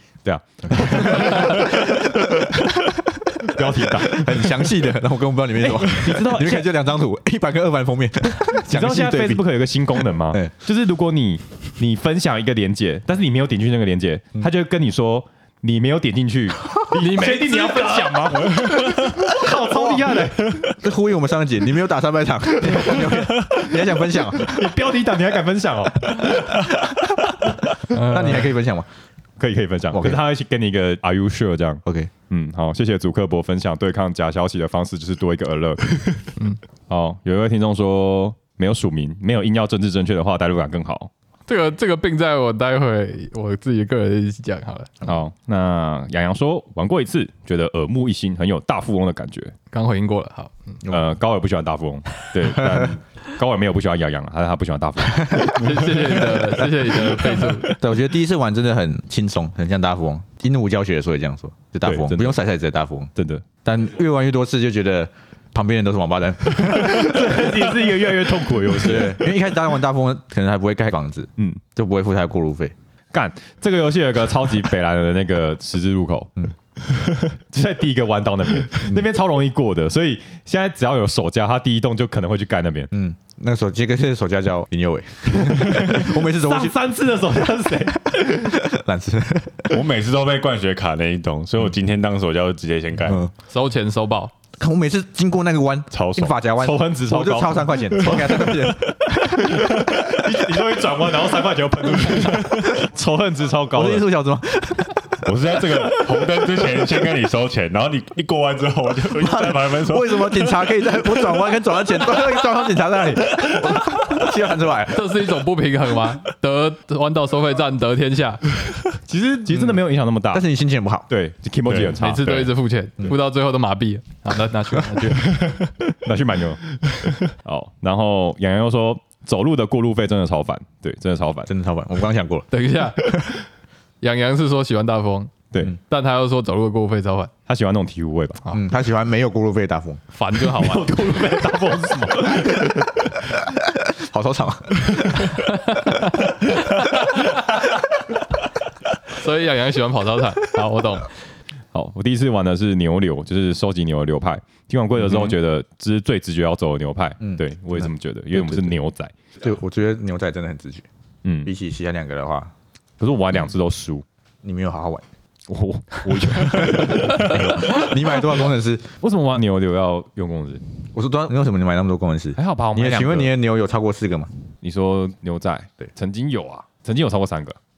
对啊， 标题党，很详细的，然后我根本不知道里面是什么。你知道 你们现看在就两张图，一版跟二版封面，你知详道细 现在对比。 Facebook 有一个新功 能吗嗯？就是如果你你分享一个连接，但是你没有点进去那个连接，嗯它就会跟你说你没有点 进去，你确定你要分享吗？靠，超厉害的！这呼应我们上一集，你没有打三百场， 你还想分享啊？你标题党你还敢分 享哦？那你还可以分享吗可以可以分享， OK 可是他会给你一个 Are you sure 这样。 ？OK，嗯，好，谢谢祖克伯分享对抗假消息的方式，就是多一个 alert。好，嗯 有一位听众说没有署名，没有硬要政治正确的话，代入感更好。这个这个病在我待会我自己个人一起讲好了。好，那洋洋说玩过一次，觉得耳目一新，很有大富翁的感觉。刚回应过了，好，嗯呃，高尔不喜欢大富翁，对，但高尔没有不喜欢洋洋，他他不喜欢大富翁。谢谢谢你的，谢谢你的备注。对，我觉得第一次玩真的很轻松，很像大富翁。鹦鹉教学的时候也这样说，就大富对翁真的不用晒骰子的大富翁，真的，但越玩越多次就觉得旁边人都是王八蛋。也是一个越来越痛苦的游戏。对，因为一开始大家玩大富翁可能还不会盖房子，嗯，就不会付他的过路费。干，这个游戏有一个超级北蓝的那个十字路口，嗯，就在第一个弯道那边，那边超容易过的，所以现在只要有手架，他第一栋就可能会去盖那边。嗯，那个手机跟这个手架叫林有 伟，我每次走过上去三次的手架是谁？懒吃。 我每次都被灌血卡那一栋，所以我今天当手就直接先盖。嗯收钱收爆，看我每次经过那个弯，超爽发夹弯，抽分值超我就高超三 块钱，超给他三块钱。你就会转弯，然后三块钱就喷出去，仇恨值超高我是艺的。术小子吗？我是在这个红灯之前先跟你收钱，然后你一过弯之后，我就我就在旁边说为什么警察可以在 我转弯跟转弯前都要抓到警察在那里？ 我气喊出来， 这是一种不平衡吗？得弯道收费站得天下，其实其实真的没有影响那么大但，是你心情不好，对就，emoji 对很差每，次都对一直付钱，付到最后都麻痹了。好，那拿去拿去。拿去买牛。 好，然后洋洋又说走路的过路费真的超烦，对，真的超烦，真的超烦。我刚刚想过了， 等一下，杨洋是说喜欢大风，对嗯但他又说走路的过费超烦，他喜欢那种体育味吧？ 嗯，他喜欢没有过路费的大风，烦就好玩。过路费大风是什么？ 好操场啊， 所以杨洋喜欢跑操场。好，我懂。好，我第一次玩的是牛流，就是收集牛的流派。听完规则之后，觉得这是最直觉要走的牛派。嗯对我也这么觉得，因为我们是牛仔。 对，我觉得牛仔真的很直觉，嗯比，起其他两个的话，可是我玩两次都输，你没有好好玩。我我用你买多少工程师？为什么玩牛牛要用公司？我说多少？你为什么你买那么多工程师还？好吧，我们你还的两请问个你的牛有超过四个吗？你说牛仔对曾经有啊，曾经有超过三个，